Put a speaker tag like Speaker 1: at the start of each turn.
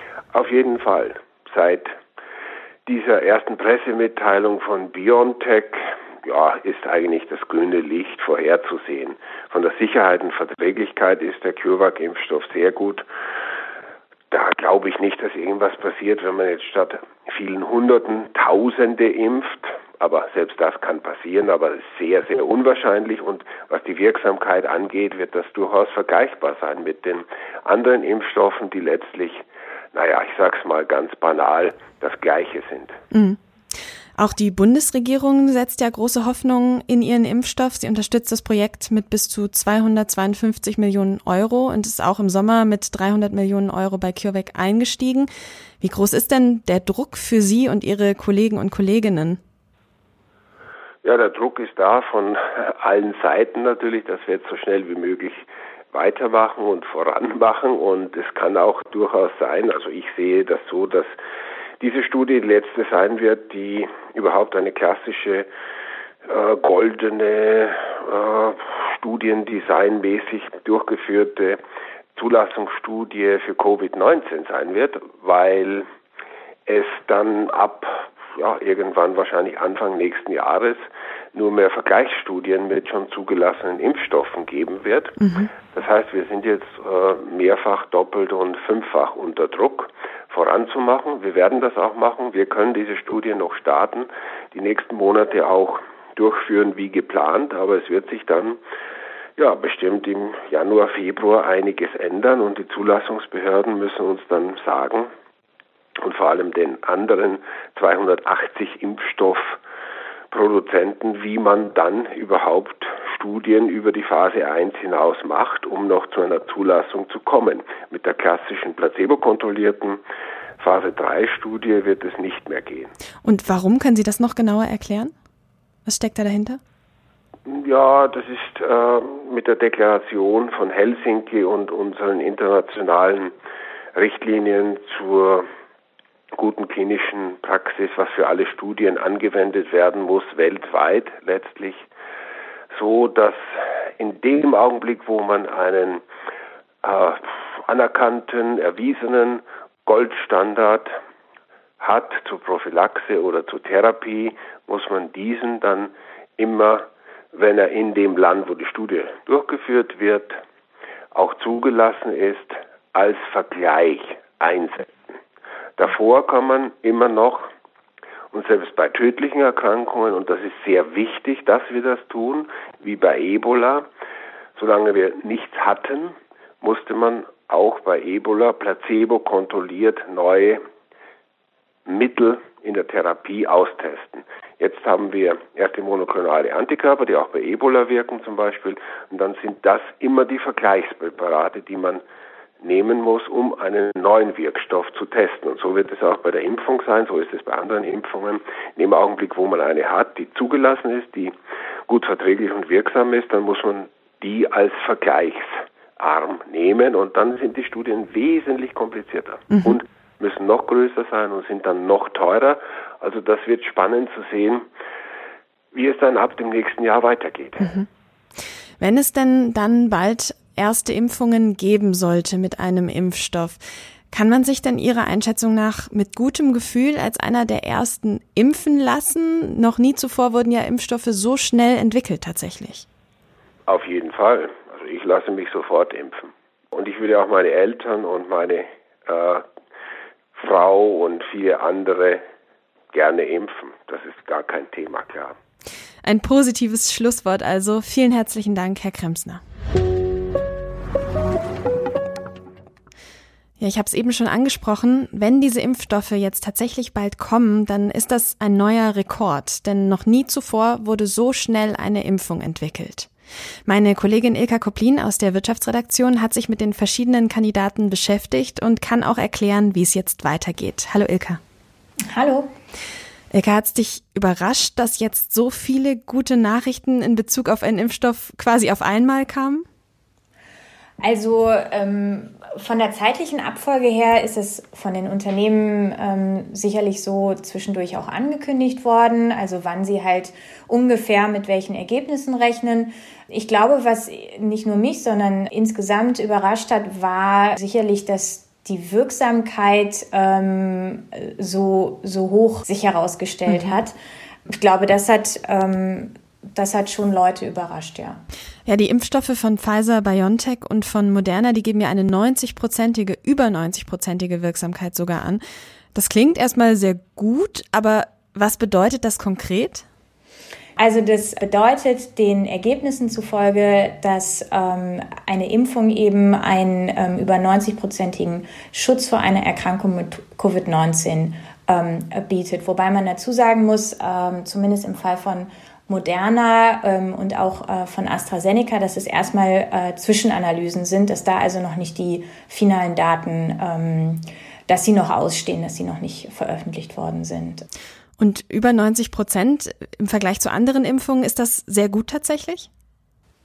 Speaker 1: Auf jeden Fall. Seit dieser ersten Pressemitteilung von BioNTech ja, ist eigentlich das grüne Licht vorherzusehen. Von der Sicherheit und Verträglichkeit ist der CureVac-Impfstoff sehr gut. Da glaube ich nicht, dass irgendwas passiert, wenn man jetzt statt vielen Hunderten Tausende impft. Aber selbst das kann passieren, aber sehr, sehr unwahrscheinlich. Und was die Wirksamkeit angeht, wird das durchaus vergleichbar sein mit den anderen Impfstoffen, die letztlich naja, ich sag's mal ganz banal, das Gleiche sind.
Speaker 2: Mhm. Auch die Bundesregierung setzt ja große Hoffnungen in ihren Impfstoff. Sie unterstützt das Projekt mit bis zu 252 Millionen Euro und ist auch im Sommer mit 300 Millionen Euro bei CureVac eingestiegen. Wie groß ist denn der Druck für Sie und Ihre Kollegen und Kolleginnen?
Speaker 1: Ja, der Druck ist da von allen Seiten natürlich, dass wir jetzt so schnell wie möglich weitermachen und voranmachen. Und es kann auch durchaus sein, also ich sehe das so, dass diese Studie die letzte sein wird, die überhaupt eine klassische äh, goldene äh, Studiendesignmäßig durchgeführte Zulassungsstudie für Covid-19 sein wird, weil es dann ab ja, irgendwann wahrscheinlich Anfang nächsten Jahres nur mehr Vergleichsstudien mit schon zugelassenen Impfstoffen geben wird. Mhm. Das heißt, wir sind jetzt äh, mehrfach, doppelt und fünffach unter Druck voranzumachen. Wir werden das auch machen. Wir können diese Studie noch starten, die nächsten Monate auch durchführen wie geplant, aber es wird sich dann ja bestimmt im Januar, Februar einiges ändern und die Zulassungsbehörden müssen uns dann sagen und vor allem den anderen 280 Impfstoff Produzenten, wie man dann überhaupt Studien über die Phase 1 hinaus macht, um noch zu einer Zulassung zu kommen. Mit der klassischen placebo-kontrollierten Phase 3 Studie wird es nicht mehr gehen.
Speaker 2: Und warum können Sie das noch genauer erklären? Was steckt da dahinter?
Speaker 1: Ja, das ist äh, mit der Deklaration von Helsinki und unseren internationalen Richtlinien zur guten klinischen Praxis, was für alle Studien angewendet werden muss, weltweit letztlich, so dass in dem Augenblick, wo man einen äh, anerkannten, erwiesenen Goldstandard hat zur Prophylaxe oder zur Therapie, muss man diesen dann immer, wenn er in dem Land, wo die Studie durchgeführt wird, auch zugelassen ist, als Vergleich einsetzen. Davor kann man immer noch, Und selbst bei tödlichen Erkrankungen, und das ist sehr wichtig, dass wir das tun, wie bei Ebola, solange wir nichts hatten, musste man auch bei Ebola placebo kontrolliert neue Mittel in der Therapie austesten. Jetzt haben wir erste monoklonale Antikörper, die auch bei Ebola wirken zum Beispiel, und dann sind das immer die Vergleichspräparate, die man nehmen muss, um einen neuen Wirkstoff zu testen. Und so wird es auch bei der Impfung sein, so ist es bei anderen Impfungen. In dem Augenblick, wo man eine hat, die zugelassen ist, die gut verträglich und wirksam ist, dann muss man die als Vergleichsarm nehmen und dann sind die Studien wesentlich komplizierter. Mhm. Und müssen noch größer sein und sind dann noch teurer. Also das wird spannend zu sehen, wie es dann ab dem nächsten Jahr weitergeht. Mhm.
Speaker 2: Wenn es denn dann bald erste Impfungen geben sollte mit einem Impfstoff, kann man sich denn Ihrer Einschätzung nach mit gutem Gefühl als einer der ersten impfen lassen? Noch nie zuvor wurden ja Impfstoffe so schnell entwickelt tatsächlich.
Speaker 1: Auf jeden Fall. Also ich lasse mich sofort impfen. Und ich würde auch meine Eltern und meine äh, Frau und viele andere gerne impfen. Das ist gar kein Thema, klar.
Speaker 2: Ein positives Schlusswort also. Vielen herzlichen Dank, Herr Kremsner. Ja, ich habe es eben schon angesprochen. Wenn diese Impfstoffe jetzt tatsächlich bald kommen, dann ist das ein neuer Rekord, denn noch nie zuvor wurde so schnell eine Impfung entwickelt. Meine Kollegin Ilka Koplin aus der Wirtschaftsredaktion hat sich mit den verschiedenen Kandidaten beschäftigt und kann auch erklären, wie es jetzt weitergeht. Hallo Ilka.
Speaker 3: Hallo.
Speaker 2: Ilka, hat es dich überrascht, dass jetzt so viele gute Nachrichten in Bezug auf einen Impfstoff quasi auf einmal kamen?
Speaker 3: Also ähm, von der zeitlichen Abfolge her ist es von den Unternehmen ähm, sicherlich so zwischendurch auch angekündigt worden, also wann sie halt ungefähr mit welchen Ergebnissen rechnen. Ich glaube, was nicht nur mich, sondern insgesamt überrascht hat, war sicherlich, dass die Wirksamkeit ähm, so, so hoch sich herausgestellt mhm. hat. Ich glaube, das hat ähm, das hat schon Leute überrascht, ja.
Speaker 2: Ja, die Impfstoffe von Pfizer, BioNTech und von Moderna, die geben ja eine 90-prozentige, über 90-prozentige Wirksamkeit sogar an. Das klingt erstmal sehr gut, aber was bedeutet das konkret?
Speaker 3: Also das bedeutet den Ergebnissen zufolge, dass ähm, eine Impfung eben einen ähm, über 90-prozentigen Schutz vor einer Erkrankung mit Covid-19 ähm, bietet. Wobei man dazu sagen muss, ähm, zumindest im Fall von Moderna ähm, und auch äh, von AstraZeneca, dass es erstmal äh, Zwischenanalysen sind, dass da also noch nicht die finalen Daten, ähm, dass sie noch ausstehen, dass sie noch nicht veröffentlicht worden sind.
Speaker 2: Und über 90 Prozent im Vergleich zu anderen Impfungen ist das sehr gut tatsächlich?